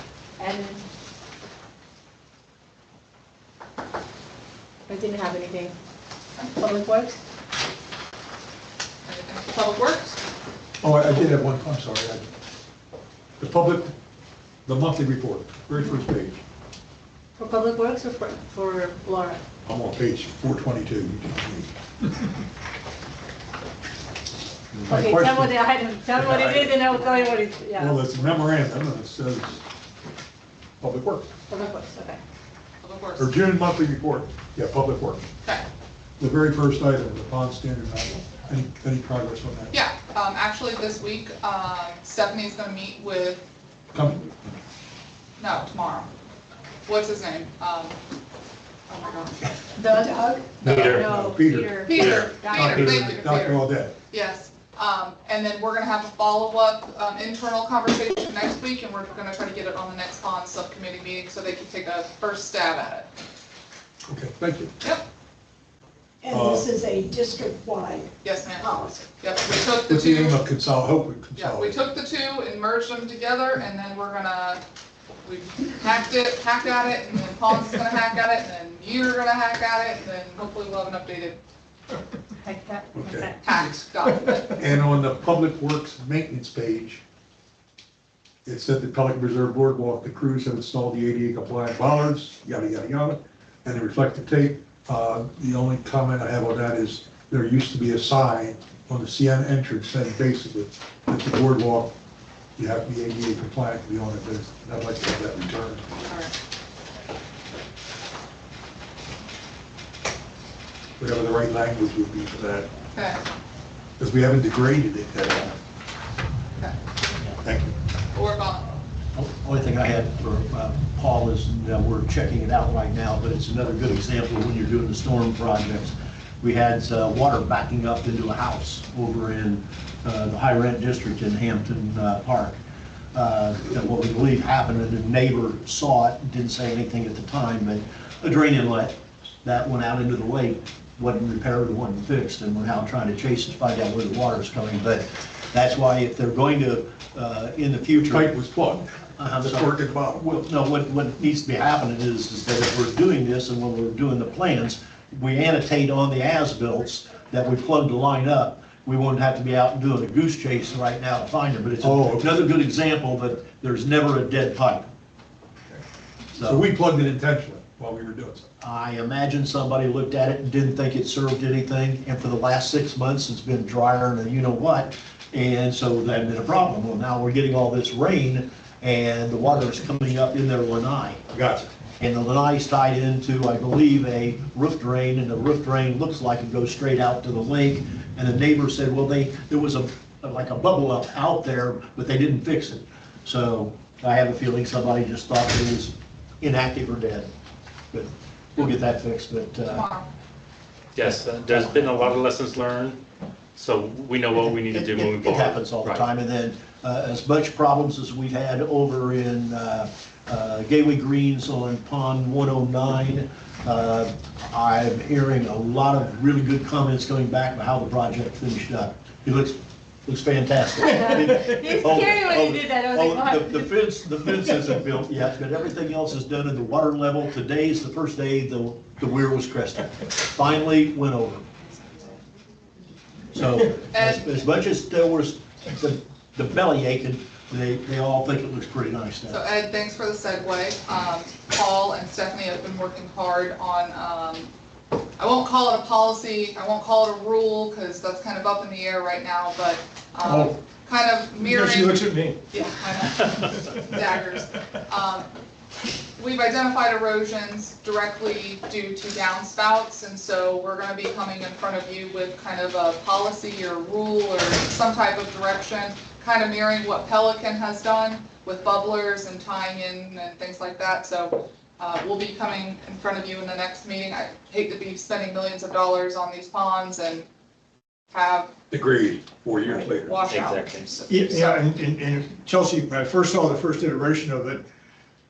added. I didn't have anything. Public Works? Public Works? Oh, I I did have one, I'm sorry. I- The public, the monthly report, very first page. For Public Works or for, for Laura? I'm on page 422. you tell me. My Okay, question- tell what the item, tell what it is and I'll tell you what it's, Well, yeah. it's a memorandum and it says Public Works, Public Works, okay. Public Works. or June monthly report, yeah, Public Works. Okay. The very first item, the bond standard model. Any, any progress on that? Yeah, um, actually, this week, um, Stephanie's gonna meet with, Coming, no, tomorrow. What's his name? Um, oh my gosh. The Doug? No, Peter. No, no, Peter. Peter. Peter, Doc. Peter, thank you, Dr. Peter. Audette. Yes. Um, and then we're gonna have a follow-up, um, internal conversation next week, and we're gonna try to get it on the next bond subcommittee meeting, so they can take a first stab at Okay, thank you. it. Yep, And this is a district-wide yes, ma'am. policy. Yep, we took the With the aim two, of consol, hopefully yeah, we consolidating. took the two and merged them together, and then we're gonna, we hacked it, hacked at it, and then Paul's gonna hack at it, and then you're gonna hack at it, and then hopefully we'll have an updated Like that, like Okay. that. hacked document. And on the Public Works Maintenance page, it said the Pelican Reserve Boardwalk, the crews have installed the ADA compliant bollards, yada, yada, yada, and the reflective tape. Uh, The only comment I have on that is there used to be a sign on the CN entrance saying basically that the boardwalk, you have to be ADA compliant to be on it, but I'd like to have that returned. Alright. Whatever the right language would be for that, Okay, because we haven't degraded it that long. okay, Thank you. we'll work on it. Only thing I had for uh, Paul is that we're checking it out right now, but it's another good example when you're doing the storm projects. We had uh, water backing up into a house over in uh, the high rent district in Hampton uh, Park. Uh, That what we believe happened, and the neighbor saw it, didn't say anything at the time, but a drain inlet that went out into the lake, wasn't repaired, wasn't fixed, and we're now trying to chase and find out where the water's coming. But that's why if they're going to, uh, in the future. Pipe was plugged. Uh-huh, It's so- working bottom. Well, no, what, what needs to be happening is, is that if we're doing this and when we're doing the plans, we annotate on the as-bills that we plugged the line up. We wouldn't have to be out doing a goose chase right now to find them, but it's Oh, okay. another good example that there's never a dead pipe. So we plugged it intentionally while we were doing something. I imagine somebody looked at it and didn't think it served anything, and for the last six months, it's been drier than you know what, and so that had been a problem. Well, now we're getting all this rain, and the water is coming up in their lanai. Gotcha. And the lanai's tied into, I believe, a roof drain, and the roof drain looks like it goes straight out to the lake. And the neighbor said, well, they, there was a, like a bubble up out there, but they didn't fix it. So I have a feeling somebody just thought it was inactive or dead. But we'll get that fixed, but, uh, Tomorrow. Yes, uh, there's been a lot of lessons learned, so we know what we need to do It- moving it- forward. It happens all the Right. time, and then uh, as much problems as we've had over in uh, uh, Gateway Greens on Pond 109, uh, I'm hearing a lot of really good comments coming back about how the project finished up. It looks, looks fantastic. It's scary when you did that, I was like, Oh, what? the- The fence, the fence isn't built yet, but everything else is done at the water level. Today's the first day the, the weir was crested. Finally went over. So as, as much as there was the, the belly aching, they, they all think it looks pretty nice So now. Ed, thanks for the segue. Um, Paul and Stephanie have been working hard on, um, I won't call it a policy, I won't call it a rule, because that's kind of up in the air right now, but um, Oh. kind of mirroring. at me. Yeah, I know. Daggers. Um, We've identified erosions directly due to downspouts, and so we're gonna be coming in front of you with kind of a policy or rule or some type of direction, kind of mirroring what Pelican has done with bubblers and tying in and things like that, so uh, we'll be coming in front of you in the next meeting. I hate to be spending millions of dollars on these ponds and have Agreed, four years later. washouts. Exactly. Yeah, Yeah, and, and- and Chelsea, when I first saw the first iteration of it,